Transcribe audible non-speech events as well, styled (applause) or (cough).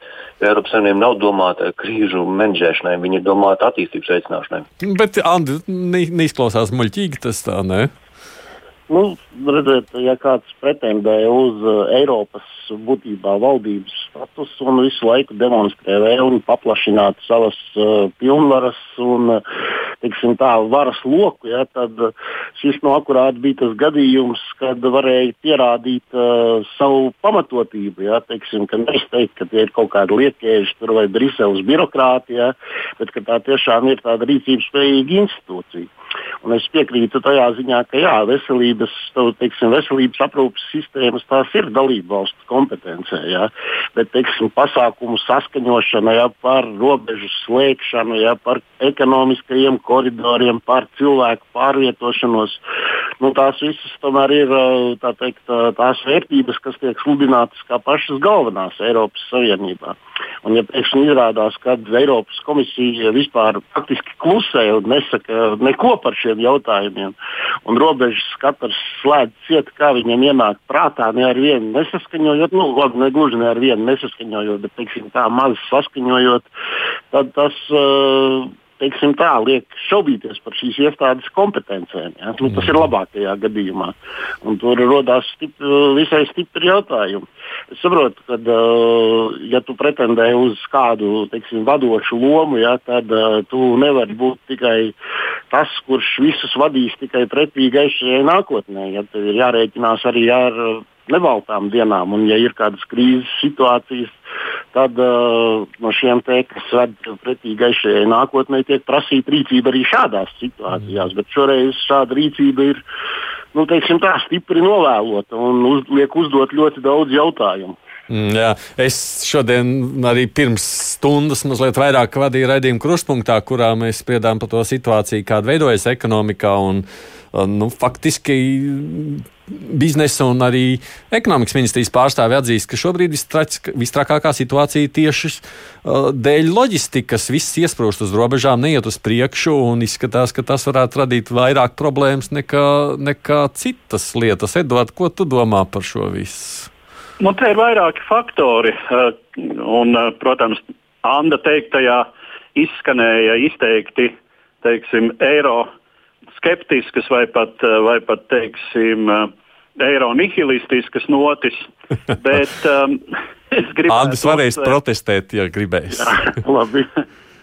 Eiropas Savienība nav domāta krīžu menedžēšanai, viņa ir domāta attīstības veicināšanai. Bet, Andi, neizklausās muļķīgi tas tā, ne? Nu, redziet, ja kāds pretendē uz uh, Eiropas būtībā valdības statusu un visu laiku demonstrē vēlmi paplašināt savas uh, pilnvaras un uh, teiksim, tā, varas loku, ja, tad uh, šis no akurāti bija tas gadījums, kad varēja pierādīt uh, savu pamatotību. Ja, teiksim, ka nevis teikt, ka tie ir kaut kādi liekēži vai Briseles birokrātija, ja, bet ka tā tiešām ir tāda rīcības spējīga institūcija. Un es piekrītu tajā ziņā, ka jā, veselības, teiksim, veselības aprūpas sistēmas tās ir dalību valstu kompetencē. Jā. Bet teiksim, pasākumu saskaņošana jā, par robežu slēgšanu, jā, par ekonomiskajiem koridoriem, par cilvēku pārvietošanos, nu, tās visas tomēr ir tā teikt, tās vērtības, kas tiek sludinātas kā pašas galvenās Eiropas Savienībā. Un, ja pēkšņi izrādās, ka Eiropas komisija vispār faktiski klusē un nesaka neko par šiem jautājumiem, un robežas katrs slēdz ciet, kā viņam ienāk prātā, ne ar vienu nesaskaņojot, nu, labi, ne gluži ne ar vienu nesaskaņojot, bet, teiksim, tā maz saskaņojot, tad tas. Uh, teiksim tā, liek šaubīties par šīs iestādes kompetencēm. Ja? Nu, tas ir labākajā gadījumā. Un tur radās stip, visai stipri jautājumi. Es saprotu, ka, uh, ja tu pretendē uz kādu teiksim, vadošu lomu, ja, tad uh, tu nevari būt tikai tas, kurš visus vadīs tikai pretī gaišajai nākotnē. Ja, tev ir jārēķinās arī ar nevaltām dienām. Un, ja ir kādas krīzes situācijas, tad uh, no šiem te, kas ved pretī gaišajai nākotnē, tiek prasīta rīcība arī šādās situācijās. Mm. Bet šoreiz šāda rīcība ir nu, teiksim, tā, stipri novēlota un uz, liek uzdot ļoti daudz jautājumu. Mm, jā, es šodien arī pirms stundas mazliet vairāk vadīju raidījumu krustpunktā, kurā mēs spriedām par to situāciju, kāda veidojas ekonomikā. Un, nu, faktiski biznesa un arī ekonomikas ministrijas pārstāvi atzīst, ka šobrīd visstrakākā situācija tieši uh, dēļ loģistikas. Viss iesprūst uz robežām, neiet uz priekšu, un izskatās, ka tas varētu radīt vairāk problēmas nekā, nekā citas lietas. Edvard, ko tu domā par šo visu? Nu, te ir vairāki faktori, uh, un, uh, protams, Anna teiktajā izskanēja izteikti teiksim, eiro skeptiskas vai pat, eh, vai pat teiksim, eh, eiro nihilistiskas notis. (laughs) Bet um, es gribētu. Andris varēs uzsvērt, protestēt, ja gribēs. Labi.